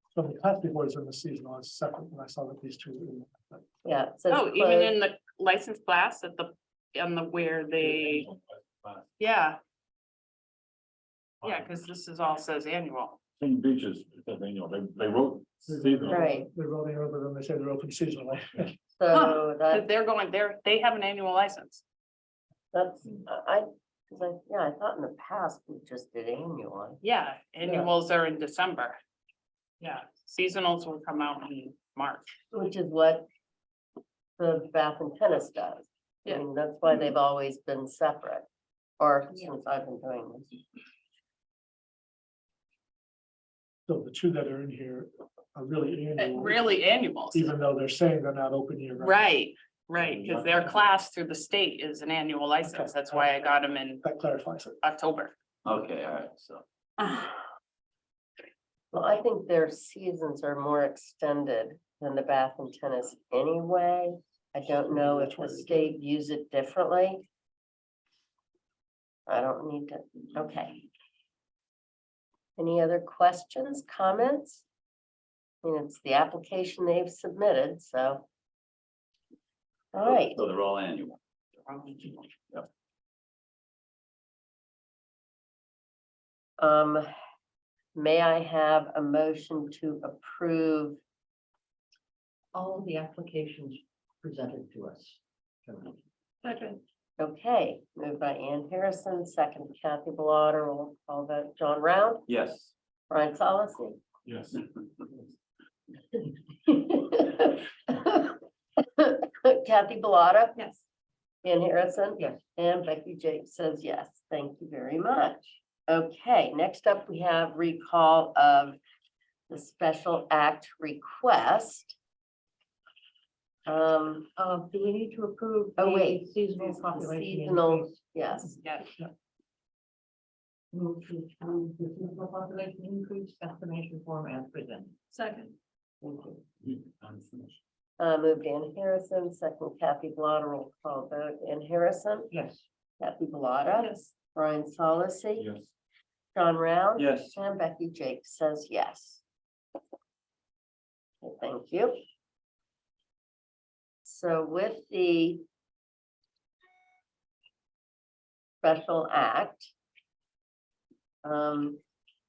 So the classic boys in the season was separate when I saw that these two. were in there, but Yeah. it says oh, even closed. in the license blast at the, on the where they, uh, yeah. Yeah, because this is all says annual. Same beaches, because they, you know, they, they wrote seasonal. Right. They're rolling over and they say they're open seasonally. So But that, They're going, they're, they have an annual license. that's, I, I- 'cause I, yeah, I thought in the past we just did annual. Yeah, annuals are in December. Yeah, seasonals will come out in March. Which is what the bath and tennis does. I Yeah. mean, that's why they've always been separate, or since I've been doing this. So the two that are in here are really Uh, annual. Really annuals, Even though they're saying they're not open year. round. right, right, because their class through the state is an annual license. That's why I got them in That clarifies it. October. Okay, all right, so. Well, I think their seasons are more extended than the bath and tennis anyway. I don't know if That's the what it is. state views it differently. I don't need to, okay. Any other questions, comments? I mean, It's the application they've submitted, so. All right, So they're all annual. um, may I have a motion to approve? All of the applications presented to us. tonight. Okay, moved by Ann Harrison, second Kathy Bellata, roll call vote, John Round, Yes. Brian Solace. Yes. Kathy Bellata, Yes. Ann Harrison. Yes. And Becky Jakes says yes, thank you very much. Okay, next up, we have recall of the special act request. Um, Uh, do we need to approve? Oh, the wait. Seasonal population. Seasonal. increase? yes, Yes, Move to approve the seasonal population increase estimation form as presented. second. uh, moved Ann Harrison, second Kathy Bellata, roll call vote, Ann Harrison, Yes. Kathy Bellata. Yes. Brian Solace, Yes. John Round. Yes. And Becky Jake says yes. Well, Thank you. So with the special act, um,